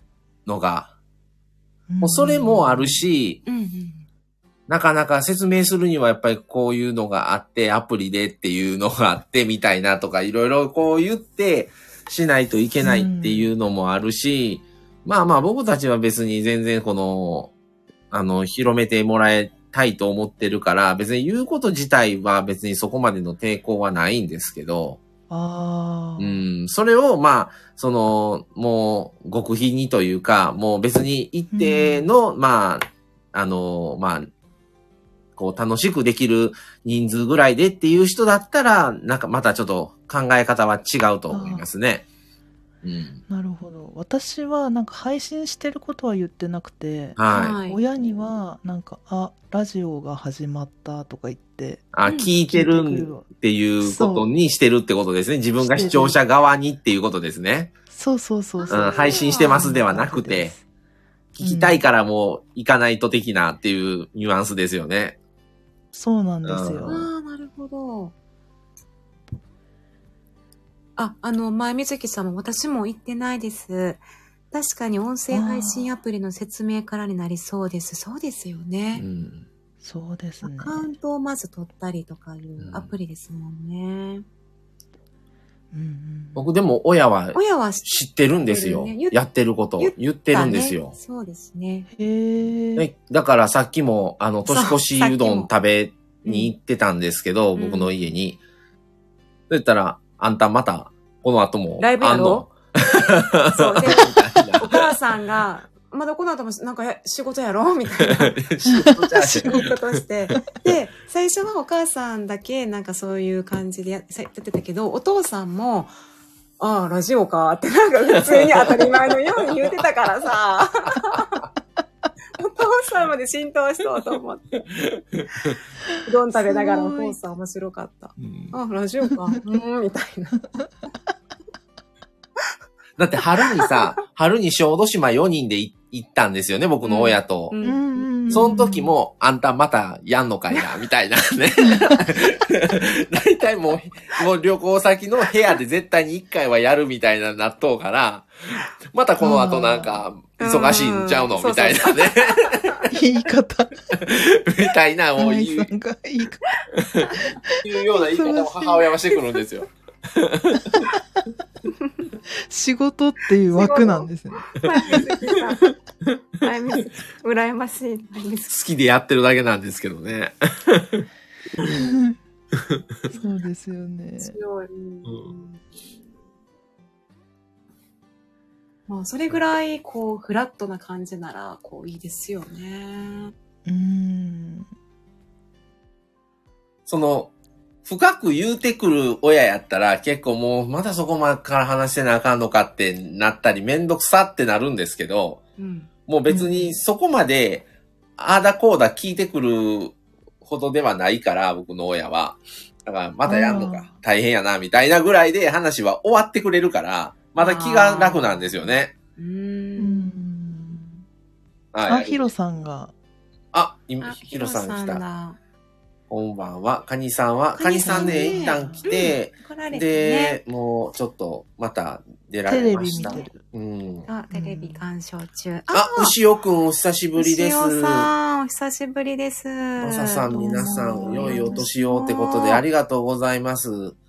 のが。もうそれもあるし、うんうん。なかなか説明するにはやっぱりこういうのがあって、アプリでっていうのがあってみたいなとか、いろいろこう言ってしないといけないっていうのもあるし、まあまあ僕たちは別に全然この、あの、広めてもらいたいと思ってるから、別に言うこと自体は別にそこまでの抵抗はないんですけど、あうあん、それを、まあ、その、もう、極秘にというか、もう別に一定の、まあ、あの、まあ、こう、楽しくできる人数ぐらいでっていう人だったら、なんかまたちょっと考え方は違うと思いますね。うん。なるほど私はなんか配信してることは言ってなくてはい。親にはなんか「あラジオが始まった」とか言ってあ、うん聞いてるんっていうことにしてるってことですね。自分が視聴者側にっていうことですね。そうそうそうそうう、ん、配信してますではなくて。聞きたいからもう行かないと的なっていうニュアンスですよね。そうなんですよ、うんああ、なるほど。あ、あの、前水木さんも私も言ってないです。確かに音声配信アプリの説明からになりそうです。そうですようね。ん。そうですアねカウントをまず取ったりとかいうアプリですもんね。うんうん僕でも親は親は知っ知ってるんですよ知ってるね。言っやってること言っ言ってるたねんですよ。そうですね。へえねだからさっきも、あの、そう年越しうどんさ食べに行ってたんですけど、うん僕の家に。そしたら、あんたまた、この後も、ライブやろあんの そうでみたいなお母さんが、まだこの後もなんかえ仕事やろみたいな。仕事じゃない 仕事として。で、最初はお母さんだけなんかそういう感じでややってたけど、お父さんも、ああ、ラジオかってなんか普通に当たり前のように言ってたから さ。お父さんまで浸透しそうと思って。うどん食べながらお父さん面白かった。うんああ、ラジオか。うーん、みたいな。だって春にさ、春に小豆島4人でい行ったんですよね、僕の親と。うん うんうんその時も、あんたまたやんのかいな、みたいなね。大体もう、もう旅行先の部屋で絶対に一回はやるみたいな納豆から、またこの後なんか、忙しいんちゃうのうんみたいなね。言い方みたいな、を花井言さうんが言い方言うような言い方を母親はしてくるんですよ。仕事っていう枠なんですねはい、み羨ましい。はいみずき好きでやってるだけなんですけどね。 そうですよね強い。んまあ、それぐらい、こう、フラットな感じなら、こう、いいですよね。うんその、深く言うてくる親やったら結構もうまだそこまでから話してなあかんのかってなったりめんどくさってなるんですけど、うん。もう別にそこまで、ああだこうだ聞いてくるほどではないから、僕の親は。だからまたやんのあーか、大変やな、みたいなぐらいで話は終わってくれるから、まだ気が楽なんですよね。う。うんんはあい。ヒロさんがあ、今、あヒロさん来ヒロた。だこんばんは。カニさんは、カカニニささんんねね、一旦来て、来られてで、ね。もうちょっとまた出らテれレビまし見た。てるうん。あ、テレビ鑑賞中。あ、牛尾くんお久しぶりです。しおさん、お久しぶりです。マサさん、どうも皆さん、良いお年をってことどうでもありがとうございます。